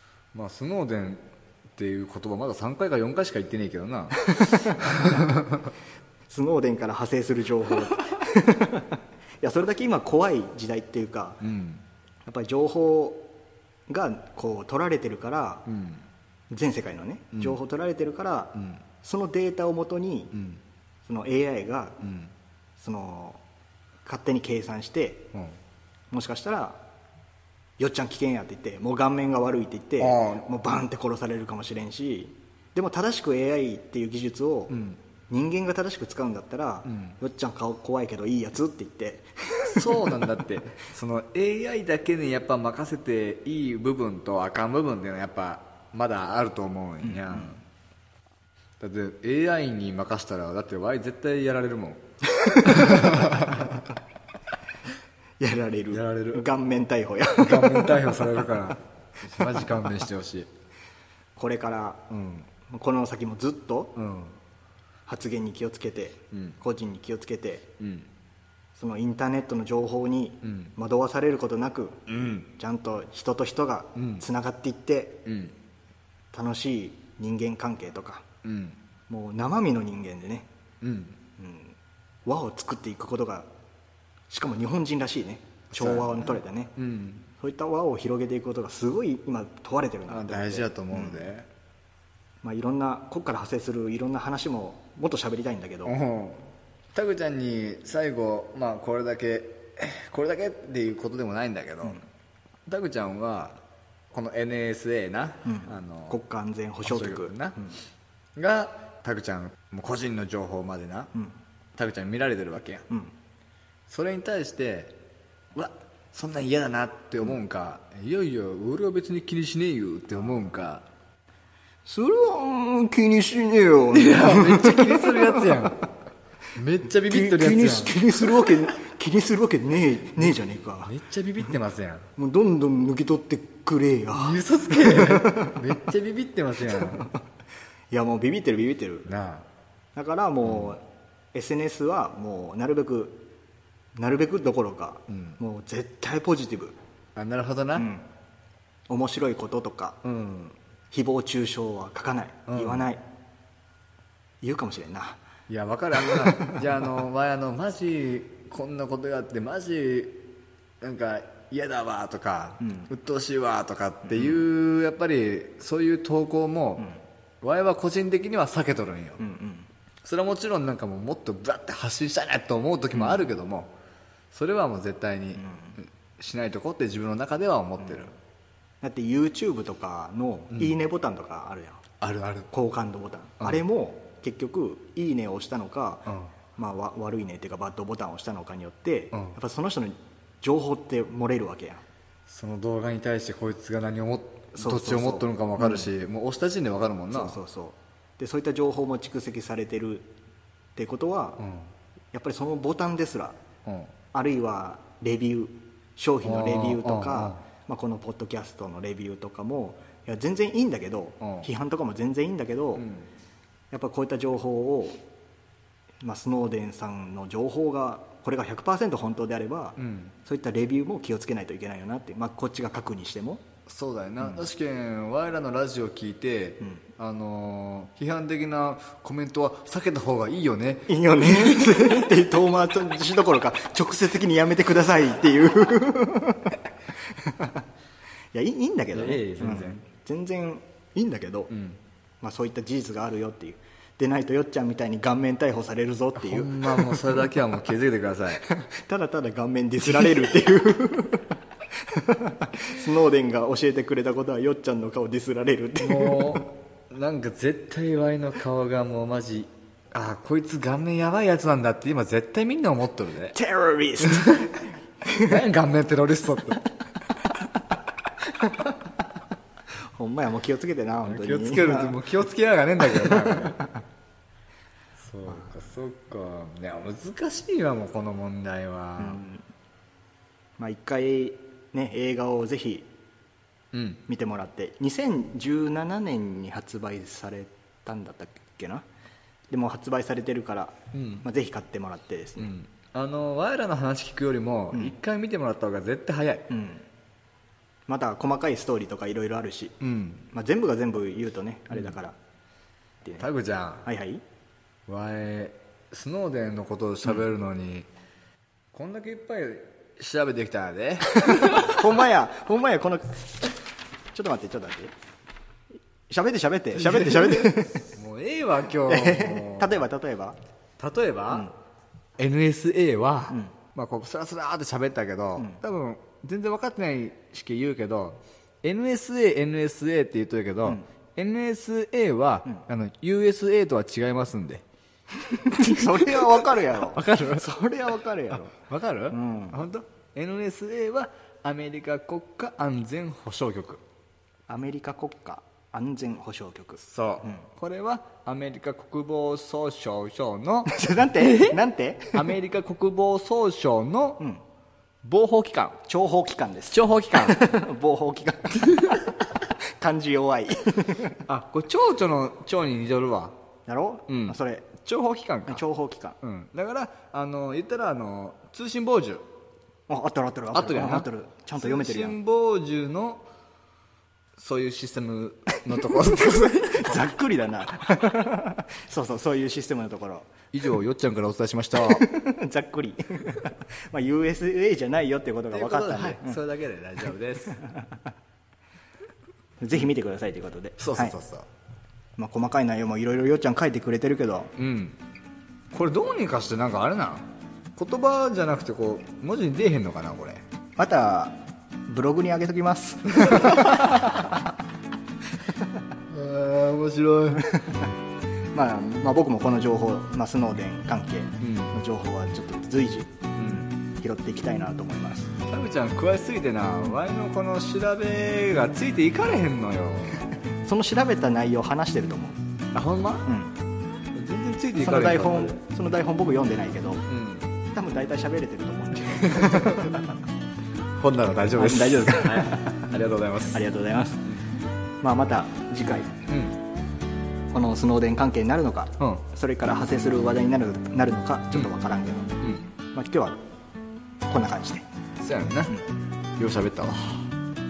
まあスノーデンっていう言葉まだ3回か4回しか言ってねえけど なスノーデンから派生する情報 いやそれだけ今怖い時代っていうかうんやっぱり情報がこう取られてるから、うん全世界のね情報取られてるから、うんそのデータをもとに、うんその AI がうんその勝手に計算してうんもしかしたら「よっちゃん危険や」って言ってもう顔面が悪いって言ってああもうバンって殺されるかもしれんしでも正しく AI っていう技術をうん人間が正しく使うんだったら「うんよっちゃん顔怖いけどいいやつ」って言って そうなんだってその AI だけにやっぱ任せていい部分とあかん部分っていうのはやっぱまだあると思うんや、だって AI に任したらだってワイ絶対やられるもんやられるやられる顔面逮捕や顔面逮捕されるからマジ勘弁してほしいこれからうんこの先もずっとうん発言に気をつけてうん個人に気をつけてうんそのインターネットの情報にうん惑わされることなく、うんちゃんと人と人がつながっていって、うん楽しい人間関係とかうんもう生身の人間でねうん和を作っていくことがしかも日本人らしいね調和の取れたねそう,、うんいった和を広げていくことがすごい今問われてるなって大事だと思うので、まあ、いろんなここから派生するいろんな話ももっと喋りたいんだけど、うんタグちゃんに最後、まあ、これだけこれだけっていうことでもないんだけど、タグちゃんはこの NSA な、あの国家安全保障局な、がタグちゃんもう個人の情報までな、タグちゃんに見られてるわけやん、うんそれに対してうわそんなん嫌だなって思うんか、いやいや俺は別に気にしねえよって思うんかそれはうん気にしねえ よいやめっちゃ気にするやつやん めっちゃビビっ気とるやつやんにす気にするわけ気にするわけねえねえじゃねえかめっちゃビビってますやんもうどんどん抜き取ってくれや嘘つけめっちゃビビってますやんいやもうビビってるビビってるなあだからもう SNS はもうなるべくなるべくどころか、もう絶対ポジティブあなるほどな、うん面白いこととか、誹謗中傷は書かない、言わない言うかもしれんないや分かるあのなじゃああの前あのマジこんなことやってマジなんか嫌だわとか、鬱陶しいわとかっていう、やっぱりそういう投稿も、わいは個人的には避けとるんよ、それはもちろんなんかもうもっとブラって発信したいなと思う時もあるけども、それはもう絶対にしないとこって自分の中では思ってる、だって YouTube とかの「いいね」ボタンとかあるやん、あるある好感度ボタン、あれも結局「いいね」を押したのか、うんまあ、わ悪いねっていうかバッドボタンを押したのかによって、うんやっぱその人の情報って漏れるわけやんその動画に対してこいつが何をもそうどそうそうっちを持っとるのかも分かるし、もう押した時点で分かるもんなそうそうそうでそういった情報も蓄積されてるってことは、やっぱりそのボタンですらうんうんあるいはレビュー商品のレビューとうんうんうんかまあ、このポッドキャストのレビューとかもいや全然いいんだけど、うん批判とかも全然いいんだけど、やっぱこういった情報を、まあ、スノーデンさんの情報がこれが100%本当であれば、うんそういったレビューも気をつけないといけないよなって、まあ、こっちが書くにしても、そうだよな、確かに我らのラジオ聞いて、あのー批判的なコメントは避けた方がいいよねいいよねって遠回しどころか直接的にやめてくださいっていう いやいいいいんだけどねいやいや全然うん全然いいんだけど、んまあ、そういった事実があるよっていうでないとよっちゃんみたいに顔面逮捕されるぞっていほうんまもうそれだけはもう気づいてください ただただ顔面ディスられるっていう スノーデンが教えてくれたことはよっちゃんの顔ディスられるっていうもうなんか絶対ワイの顔がもうマジあこいつ顔面やばいやつなんだって今絶対みんな思っとるねテロリスト 何や顔面テロリストって ほんまやもう気をつけてな本当に気をつけるってもう気をつけやがねえんだけどなそうかそうかいや難しいわもうこの問題はまあ、一回、ね、映画をぜひうん見てもらって2017年に発売されたんだったっけなでも発売されてるから、うんまあ、ぜひ買ってもらってですうね、んあの我らの話聞くよりも一回見てもらった方が絶対早いうんまた細かいストーリーとかいろいろあるし、うんまあ、全部が全部言うとねあれだから、ってねタグちゃんはいはいわえスノーデンのことを喋るのにこんだけいっぱい調べてきたんや でほんまやほんまやこのちょっと待ってちょっと待って喋って喋って喋って喋ってもうええわ 今日もう例えば例えば例えば、NSA は、まあ、こうスラスラーって喋ったけど、多分全然分かってないしか言うけど NSA、NSA って言っとるけど、NSA は、あの USA とは違いますんでそれはわかるやろわかるそれはわかるやろ分かる、ん本当 NSA はアメリカ国家安全保障局アメリカ国家安全保障局そう、これはアメリカ国防総省 の なんてなんてアメリカ国防総省の防報機関諜報機関です 情報機関防報機関 漢字弱いあこれ蝶々の蝶に似とるわだろ、うんあそれ情報機関か、諜報機関うん、だからあの言ったらあの通信傍受ああっとるあっとるあとやあなっとるちゃんと読めてるや通ん信傍受のそういうシステムのとこ ろざっくりだな そうそうそういうシステムのところ 以上よっちゃんからお伝えしましたざっくり まあ USA じゃないよってことが分かったんといでうことはいそれだけで大丈夫ですぜひ見てくださいということでそうそうそうはいそう、まあ、細かい内容もいろいろよっちゃん書いてくれてるけどうんこれどうにかしてなんかあれなの言葉じゃなくてこう文字に出えへんのかなこれまたブログに上げときますあ面白いまあ、まあ僕もこの情報、まあ、スノーデン関係の情報はちょっと随時うん拾っていきたいなと思います、タブちゃん食わしすぎてなワイのこの調べがついていかれへんのよその調べた内容話してると思う、 あほんまうん、全然ついていそかのれへ台んかった本その台本僕読んでないけどうん多分大体喋れてる と思うんで本なら大丈夫です大丈 夫ですかはいありがとうございますありがとうございます、まあ、また次回うんこのスノーデン関係になるのか、うんそれから派生する話題になるなるのかちょっと分からんけど、うんまあ、今日はこんな感じでそうやんな、よう喋ったわ